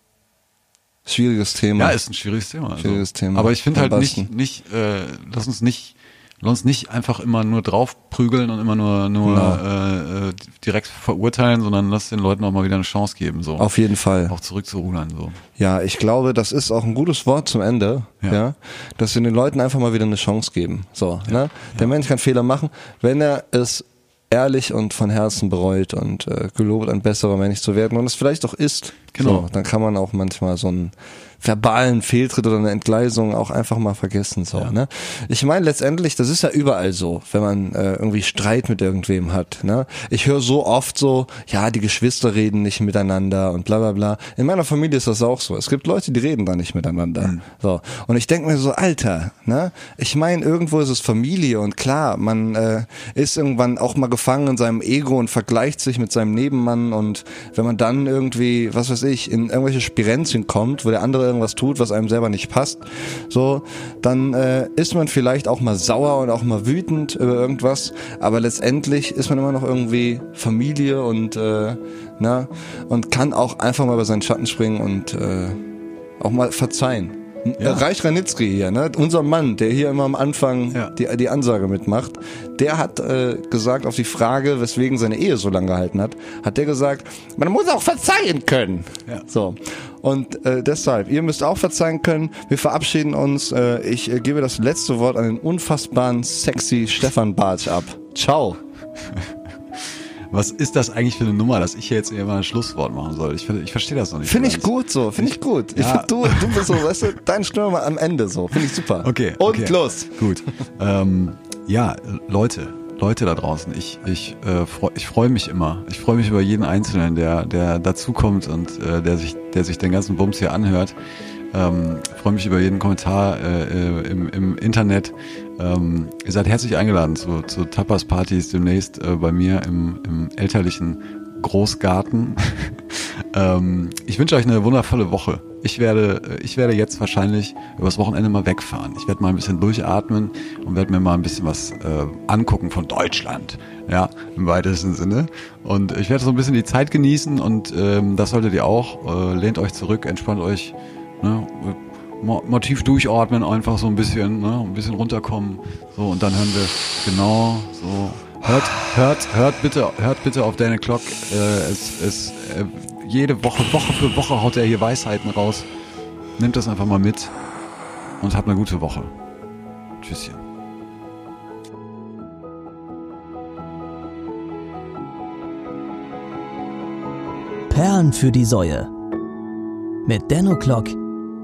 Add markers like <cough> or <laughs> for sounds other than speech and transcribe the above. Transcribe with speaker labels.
Speaker 1: schwieriges Thema.
Speaker 2: Ja, ist ein schwieriges Thema. Also.
Speaker 1: Schwieriges Thema.
Speaker 2: Aber ich finde halt nicht,
Speaker 1: Verpassen.
Speaker 2: nicht äh, lass uns nicht, lass uns nicht einfach immer nur draufprügeln und immer nur, nur
Speaker 1: Genau.
Speaker 2: äh, äh, direkt verurteilen, sondern lass den Leuten auch mal wieder eine Chance geben, so.
Speaker 1: Auf jeden Fall.
Speaker 2: Auch zurückzurudern, so.
Speaker 1: Ja, ich glaube, das ist auch ein gutes Wort zum Ende, ja.
Speaker 2: Ja.
Speaker 1: dass wir den Leuten einfach mal wieder eine Chance geben. So, ne? Der Mensch kann Fehler machen, wenn er es ehrlich und von Herzen bereut und äh, gelobt, ein besserer Mensch zu werden und es vielleicht auch ist.
Speaker 2: Genau.
Speaker 1: So, dann kann man auch manchmal so einen verbalen Fehltritt oder eine Entgleisung auch einfach mal vergessen. So, ne? Ich meine letztendlich, das ist ja überall so, wenn man äh, irgendwie Streit mit irgendwem hat. Ne? Ich höre so oft so, ja, die Geschwister reden nicht miteinander und bla bla bla. In meiner Familie ist das auch so. Es gibt Leute, die reden da nicht miteinander. So. Und ich denke mir so, Alter, ne? Ich meine, irgendwo ist es Familie und klar, man äh, ist irgendwann auch mal gefangen in seinem Ego und vergleicht sich mit seinem Nebenmann und wenn man dann irgendwie, was weiß ich, in irgendwelche Spirenzchen kommt, wo der andere irgendwas tut, was einem selber nicht passt, so, dann äh, ist man vielleicht auch mal sauer und auch mal wütend über irgendwas, aber letztendlich ist man immer noch irgendwie Familie und äh, na, und kann auch einfach mal über seinen Schatten springen und äh, auch mal verzeihen. Äh,
Speaker 2: Ja.
Speaker 1: Reich Ranitzky hier, ne? unser Mann, der hier immer am Anfang
Speaker 2: Ja.
Speaker 1: die, die Ansage mitmacht, der hat äh, gesagt auf die Frage, weswegen seine Ehe so lange gehalten hat, hat der gesagt, man muss auch verzeihen können.
Speaker 2: Ja.
Speaker 1: So. Und äh, deshalb, ihr müsst auch verzeihen können. Wir verabschieden uns. Äh, ich äh, gebe das letzte Wort an den unfassbaren, sexy Stefan Bartsch ab. Ciao.
Speaker 2: Was ist das eigentlich für eine Nummer, dass ich hier jetzt immer ein Schlusswort machen soll? Ich, finde- ich verstehe das noch nicht.
Speaker 1: Finde
Speaker 2: so
Speaker 1: ich
Speaker 2: ganz.
Speaker 1: gut so, finde ich gut. Ich
Speaker 2: Ja.
Speaker 1: find <laughs> du, du bist so, weißt du, dein Stürmer am Ende so. Finde ich super.
Speaker 2: Okay.
Speaker 1: Und
Speaker 2: okay.
Speaker 1: los.
Speaker 2: Gut. ähm, ja, Leute, Leute da draußen, ich, ich, äh, freu, ich freue mich immer. Ich freue mich über jeden Einzelnen, der, der dazukommt und äh, der, sich, der sich den ganzen Bums hier anhört. Ähm, ich freue mich über jeden Kommentar äh, äh, im, im Internet. Ähm, ihr seid herzlich eingeladen zu, zu Tapas-Partys demnächst äh, bei mir im, im elterlichen Großgarten. <laughs> ähm, ich wünsche euch eine wundervolle Woche. Ich werde, äh, ich werde jetzt wahrscheinlich übers Wochenende mal wegfahren. Ich werde mal ein bisschen durchatmen und werde mir mal ein bisschen was äh, angucken von Deutschland. Ja, im weitesten Sinne. Und ich werde so ein bisschen die Zeit genießen und ähm, das solltet ihr auch. Äh, lehnt euch zurück, entspannt euch. Ne? Mal, mal tief durchatmen, einfach so ein bisschen, ne? ein bisschen runterkommen. So, und dann hören wir genau so Hört, hört, hört bitte, hört bitte auf deine Clock. Äh, es, es, äh, jede Woche, Woche für Woche haut er hier Weisheiten raus. Nimmt das einfach mal mit und habt eine gute Woche. Tschüsschen.
Speaker 3: Perlen für die Säue. Mit Denno Klock